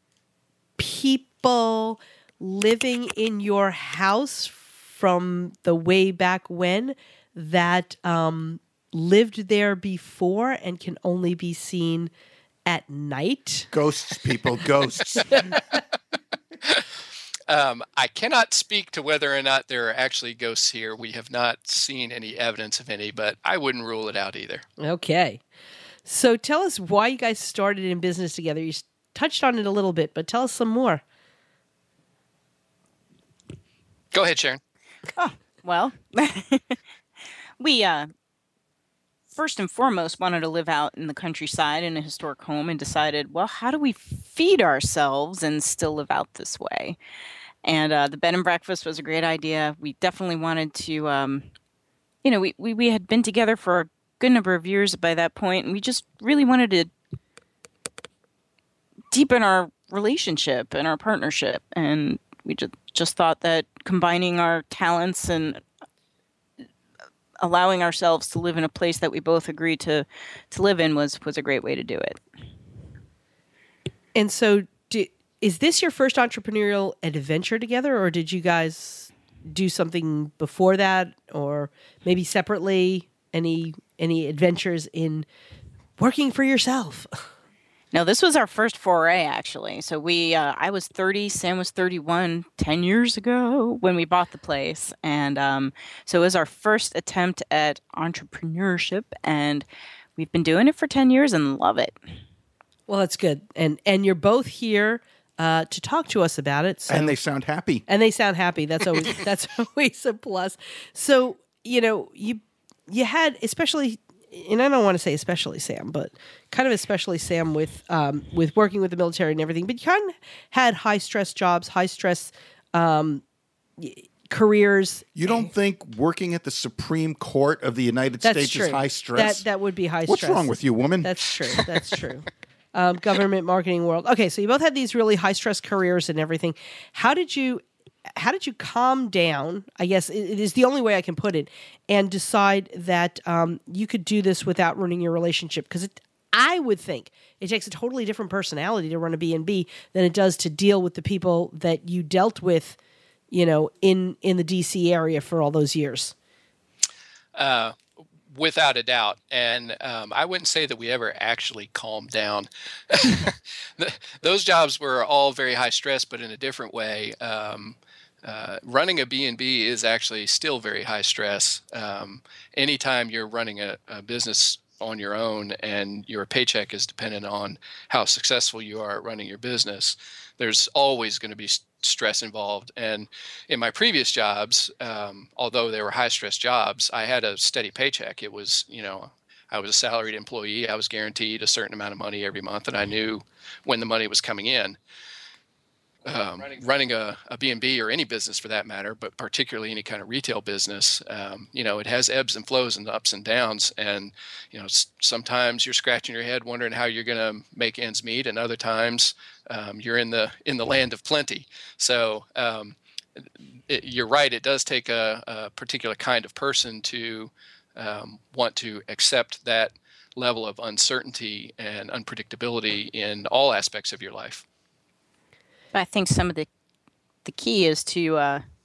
people living in your house from the way back when that um, lived there before and can only be seen at night? Ghosts, people, ghosts. Um, I cannot speak to whether or not there are actually ghosts here. We have not seen any evidence of any, but I wouldn't rule it out either. Okay. So tell us why you guys started in business together. You touched on it a little bit, but tell us some more. Go ahead, Sharon. Oh, Well, we uh, first and foremost wanted to live out in the countryside in a historic home and decided, well, how do we feed ourselves and still live out this way? And uh, the bed and breakfast was a great idea. We definitely wanted to, um, you know, we, we, we had been together for a good number of years by that point, and we just really wanted to deepen our relationship and our partnership. And we just, just thought that combining our talents and allowing ourselves to live in a place that we both agreed to to live in was was a great way to do it. And so, do, is this your first entrepreneurial adventure together, or did you guys do something before that, or maybe separately? Any any adventures in working for yourself? No, this was our first foray actually. So we uh, I was 30, Sam was 31 10 years ago when we bought the place and um, so it was our first attempt at entrepreneurship and we've been doing it for 10 years and love it. Well, that's good, and and you're both here uh, to talk to us about it. So. and they sound happy. and they sound happy. That's always that's always a plus. So you know you you had especially, and I don't want to say especially Sam, but kind of especially Sam with um, with working with the military and everything. But you kind of had high stress jobs, high stress um, careers. You don't think working at the Supreme Court of the United That's States true. is high stress? That that would be high What's stress. What's wrong with you, woman? That's true. That's true. um, government marketing world. Okay, so you both had these really high stress careers and everything. How did you? How did you calm down? I guess it is the only way I can put it, and decide that um, you could do this without ruining your relationship. Because I would think it takes a totally different personality to run a B and B than it does to deal with the people that you dealt with, you know, in in the DC area for all those years. Uh, without a doubt. And um, I wouldn't say that we ever actually calmed down. Those jobs were all very high stress, but in a different way. Um, uh, running a B&B is actually still very high stress. Um, anytime you're running a, a business on your own and your paycheck is dependent on how successful you are at running your business, there's always going to be stress involved. And in my previous jobs, um, although they were high stress jobs, I had a steady paycheck. It was, you know, I was a salaried employee. I was guaranteed a certain amount of money every month, and I knew when the money was coming in. Um, running a, a B&B or any business for that matter, but particularly any kind of retail business, um, you know, it has ebbs and flows and ups and downs. And, you know, s- sometimes you're scratching your head wondering how you're going to make ends meet. And other times um, you're in the, in the land of plenty. So um, it, you're right. It does take a, a particular kind of person to um, want to accept that level of uncertainty and unpredictability in all aspects of your life. I think some of the the key is to uh,